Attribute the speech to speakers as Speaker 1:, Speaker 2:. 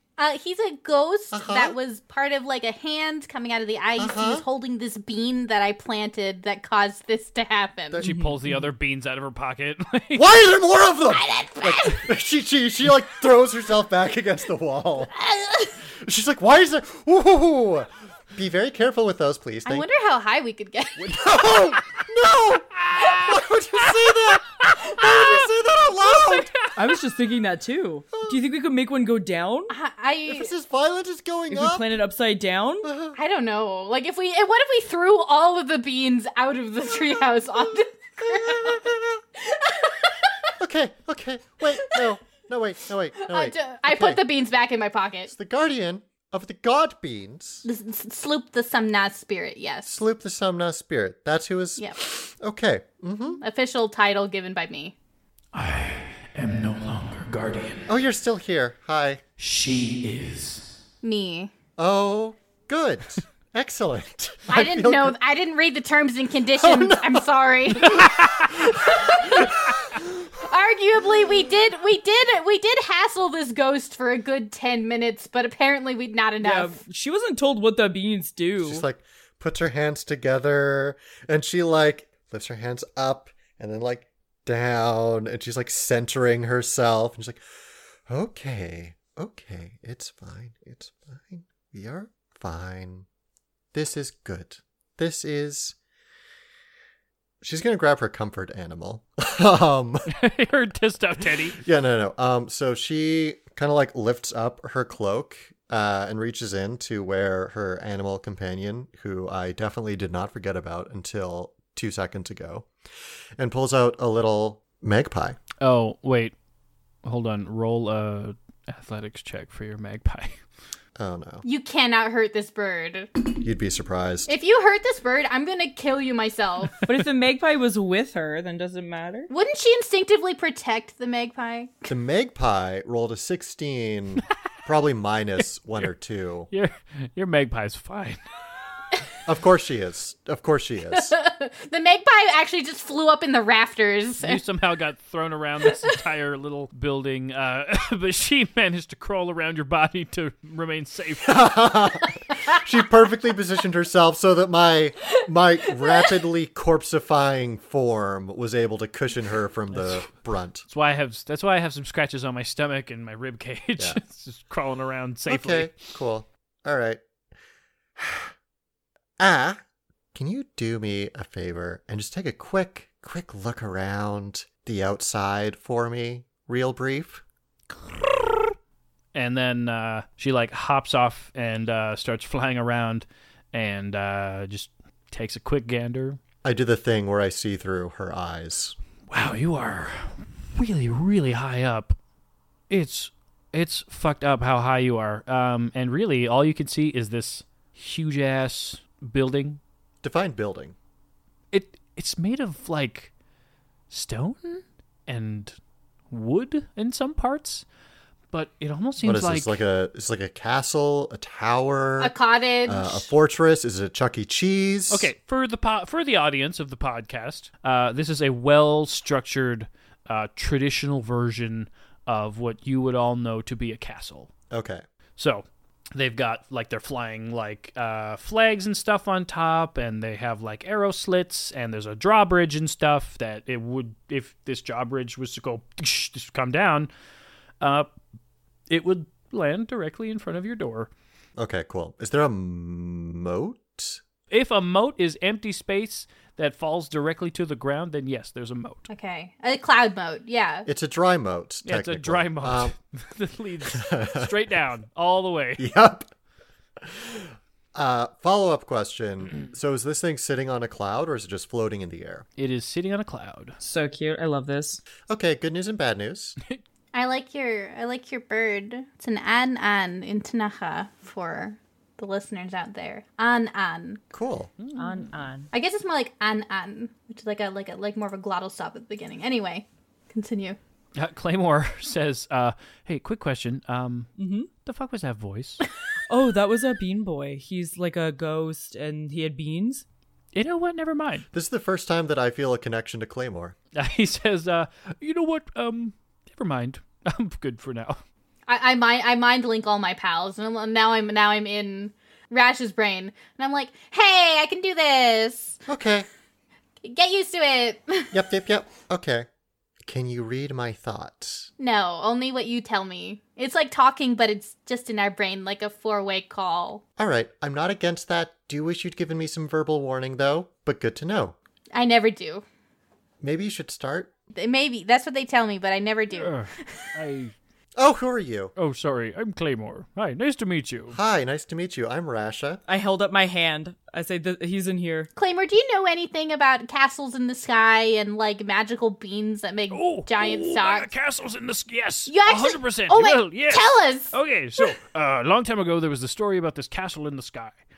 Speaker 1: Uh, he's a ghost
Speaker 2: Uh-huh.
Speaker 1: that was part of like a hand coming out of the ice. He was holding this bean that I planted that caused this to happen.
Speaker 3: She pulls the other beans out of her pocket.
Speaker 2: Why is there more of them? Like, she she she like throws herself back against the wall. She's like, why is there? Ooh. Be very careful with those, please.
Speaker 1: I
Speaker 2: Thank- Oh,
Speaker 1: wonder how high we could get.
Speaker 2: no! No! Why would you say that? Why would you say that out loud?
Speaker 4: I was just thinking that too. Do you think we could make one go down?
Speaker 1: I
Speaker 2: This is violent is going
Speaker 4: If we
Speaker 2: up.
Speaker 4: plant it upside down?
Speaker 1: I don't know. Like if we and what if we threw all of the beans out of the treehouse onto
Speaker 2: okay, okay. Wait, no. No, wait, no, wait, no,
Speaker 1: I,
Speaker 2: wait.
Speaker 1: d- I put
Speaker 2: Okay.
Speaker 1: the beans back in my pocket.
Speaker 2: The guardian of the god beans
Speaker 1: S- s- Sloop the Sumna spirit, yes.
Speaker 2: sloop the Sumna spirit. That's who is.
Speaker 1: Yep.
Speaker 2: Okay.
Speaker 1: Official title given by me.
Speaker 3: I am no longer guardian.
Speaker 2: Oh, you're still here. Hi.
Speaker 3: She is.
Speaker 1: Me.
Speaker 2: Oh, good. Excellent.
Speaker 1: I, didn't
Speaker 2: feel
Speaker 1: know.
Speaker 2: gr-
Speaker 1: I didn't read the terms and conditions. I'm sorry. Arguably, we did, we did, we did hassle this ghost for a good ten minutes, but apparently, we not
Speaker 4: Yeah,
Speaker 1: enough.
Speaker 4: Um, she wasn't told what the beans do.
Speaker 2: She's like, puts her hands together and she like lifts her hands up and then like down and she's like centering herself. And she's like, okay, okay, it's fine. It's fine. We are fine. This is good. This is. She's going to grab her comfort animal. um.
Speaker 3: Her pissed off teddy.
Speaker 2: Yeah, no, no. Um, so she kind of like lifts up her cloak uh, and reaches in to where her animal companion, who I definitely did not forget about until two seconds ago, and pulls out a little magpie.
Speaker 3: Oh wait, hold on. Roll a athletics check for your magpie.
Speaker 2: Oh no,
Speaker 1: You cannot hurt this bird.
Speaker 2: you'd be surprised.
Speaker 1: If you hurt this bird, I'm gonna kill you myself.
Speaker 4: but if the magpie was with her, then does it matter?
Speaker 1: Wouldn't she instinctively protect the magpie?
Speaker 2: The magpie rolled a sixteen, probably minus one or two.
Speaker 3: Your your magpie's fine.
Speaker 2: Of course she is. Of course she is.
Speaker 1: The magpie actually just flew up in the rafters.
Speaker 3: You somehow got thrown around this entire little building, uh, but she managed to crawl around your body to remain safe.
Speaker 2: she perfectly positioned herself so that my my rapidly corpsifying form was able to cushion her from the brunt.
Speaker 3: That's why I have that's why I have some scratches on my stomach and my rib cage. it's just crawling around safely.
Speaker 2: Okay, cool. All right. Ah, can you do me a favor and just take a quick quick look around the outside for me, real brief?
Speaker 3: And then uh, she like hops off and uh, starts flying around and uh, just takes a quick gander.
Speaker 2: I do the thing where I see through her eyes.
Speaker 3: Wow, you are really really high up. It's it's fucked up how high you are. Um, and really all you can see is this huge ass building.
Speaker 2: Define building.
Speaker 3: It it's made of like stone and wood in some parts. But it almost seems
Speaker 2: what is this? Like a it's like a castle, a tower,
Speaker 1: a cottage.
Speaker 2: uh, a fortress? Is it a Chuck E. Cheese?
Speaker 3: Okay, for the po- for the audience of the podcast, uh, this is a well structured, uh, traditional version of what you would all know to be a castle.
Speaker 2: Okay.
Speaker 3: So they've got like they're flying like uh, flags and stuff on top, and they have like arrow slits, and there's a drawbridge and stuff that it would if this drawbridge was to go just come down, uh, it would land directly in front of your door.
Speaker 2: Okay, cool. Is there a moat?
Speaker 3: If a moat is empty space that falls directly to the ground, then yes, there's a moat.
Speaker 1: okay. A cloud mode. Yeah.
Speaker 2: It's a dry moat.
Speaker 3: Yeah, it's a
Speaker 2: technically.
Speaker 3: dry moat
Speaker 2: Um,
Speaker 3: that leads straight down all the way.
Speaker 2: yep. Uh, follow up question. So is this thing sitting on a cloud or is it just floating in the air?
Speaker 3: It is sitting on a cloud.
Speaker 4: So cute. I love this.
Speaker 2: Okay, good news and bad news.
Speaker 1: I like your I like your bird. It's an an an in Tanaha for the listeners out there. An an.
Speaker 2: Cool.
Speaker 3: Hmm.
Speaker 4: On, on.
Speaker 1: I guess it's more like an an, which is like a like a like more of a glottal stop at the beginning. Anyway, continue.
Speaker 3: Uh, Claymore says, uh, "Hey, quick question. Um, the fuck was that voice?
Speaker 4: Oh, that was a bean boy. He's like a ghost and he had beans.
Speaker 3: you know what? Never mind."
Speaker 2: This is the first time that I feel a connection to Claymore.
Speaker 3: he says, uh, "You know what? Um, never mind. I'm good for now."
Speaker 1: I, I mind I mind link all my pals, and I'm- now I'm now I'm in Rash's brain, and I'm like, hey, I can do this.
Speaker 2: Okay.
Speaker 1: Get used to it.
Speaker 2: Yep, yep, yep. Okay. Can you read my thoughts?
Speaker 1: No, only what you tell me. It's like talking, but it's just in our brain, like a four way call.
Speaker 2: All right, I'm not against that. Do wish you'd given me some verbal warning though, but good to know.
Speaker 1: I never do.
Speaker 2: Maybe you should start
Speaker 1: Maybe that's what they tell me, but I never do.
Speaker 3: Ugh, I
Speaker 2: Oh, who are you?
Speaker 3: oh sorry. I'm Claymore. Hi, nice to meet you.
Speaker 2: Hi, nice to meet you. I'm Rasha.
Speaker 4: I held up my hand. I say, "Th- he's in here.
Speaker 1: Claymore, do you know anything about castles in the sky and like magical beans that make
Speaker 3: Oh,
Speaker 1: giant
Speaker 3: oh, uh,
Speaker 1: socks?
Speaker 3: castles in the s- yes,
Speaker 1: You actually-
Speaker 3: 100%.
Speaker 1: Oh,
Speaker 3: you
Speaker 1: wait,
Speaker 3: will, yes.
Speaker 1: tell us.
Speaker 3: Okay, so uh, a long time ago, there was the story about this castle in the sky,